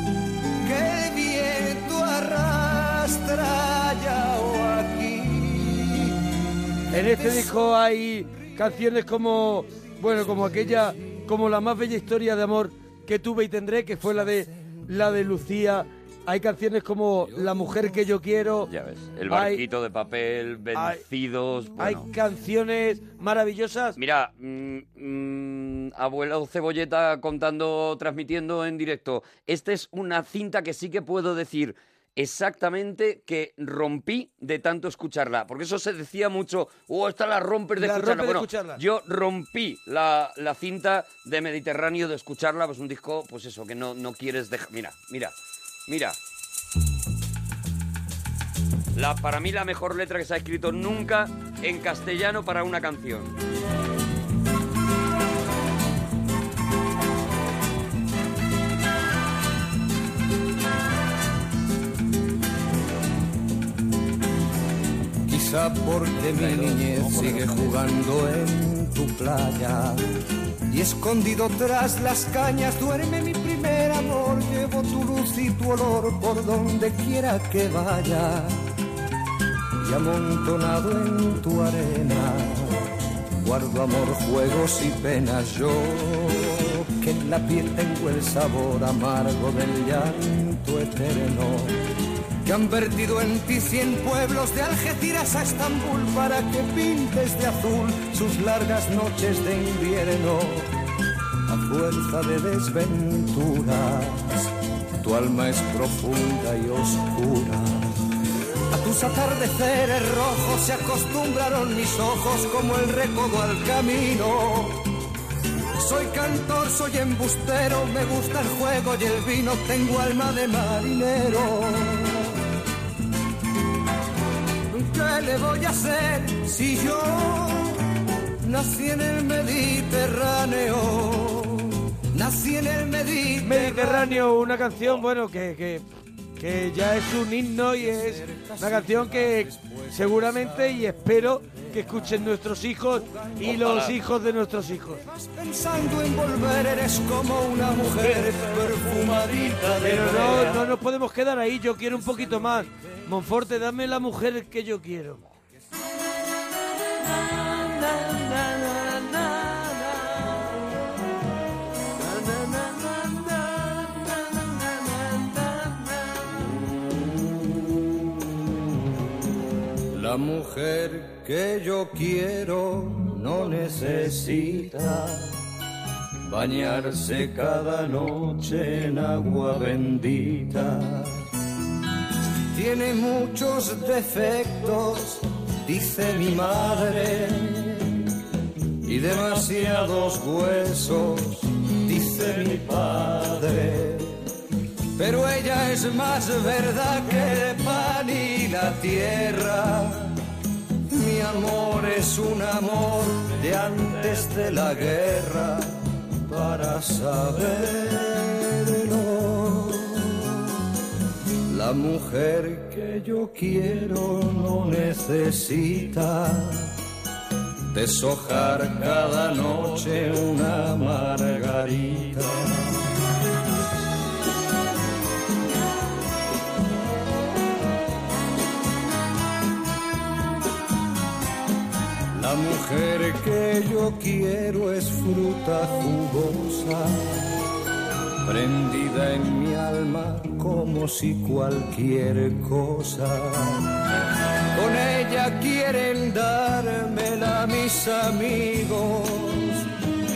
que el viento arrastra ya o aquí. En este disco hay canciones como, bueno, como aquella, como la más bella historia de amor que tuve y tendré, que fue la de la de Lucía. Hay canciones como La mujer que yo quiero. Ya ves, Pues, el Hay- barquito de papel, vencidos. Hay bueno. canciones maravillosas. Mira, mm, mm, abuelo Cebolleta contando, transmitiendo en directo. Esta es una cinta que sí que puedo decir exactamente que rompí de tanto escucharla. Porque eso se decía mucho, oh, esta la rompes de La escucharla. rompe de bueno, escucharla. yo rompí la, la cinta de Mediterráneo de escucharla, pues un disco, pues eso, que no, no quieres dejar. Mira, mira, mira. La, para mí la mejor letra que se ha escrito nunca en castellano para una canción. Quizá porque mi niñez sigue jugando en tu playa. Y escondido tras las cañas duerme mi primer amor. Llevo tu luz y tu olor por donde quiera que vaya. Y amontonado en tu arena, guardo amor, juegos y penas. Yo que en la piel tengo el sabor amargo del llanto eterno que han vertido en ti cien pueblos de Algeciras a Estambul para que pintes de azul sus largas noches de invierno. A fuerza de desventuras, tu alma es profunda y oscura. A tus atardeceres rojos se acostumbraron mis ojos como el recodo al camino. Soy cantor, soy embustero, me gusta el juego y el vino, tengo alma de marinero. ¿Qué le voy a hacer si yo nací en el Mediterráneo? Nací en el Mediterráneo. Mediterráneo, una canción, bueno, que, que, que ya es un himno y es una canción que seguramente y espero que escuchen nuestros hijos y los Ojalá. hijos de nuestros hijos. Pensando en volver, eres como una mujer perfumadita de Pero brea. no, no nos podemos quedar ahí, yo quiero un poquito más. Monforte, dame la mujer que yo quiero. La mujer que yo quiero no necesita bañarse cada noche en agua bendita. Tiene muchos defectos, dice mi madre, y demasiados huesos, dice mi padre. Pero ella es más verdad que el pan y la tierra. Mi amor es un amor de antes de la guerra para saber La mujer que yo quiero no necesita deshojar cada noche una margarita. La mujer que yo quiero es fruta jugosa prendida en mi alma como si cualquier cosa. Con ella quieren dármela mis amigos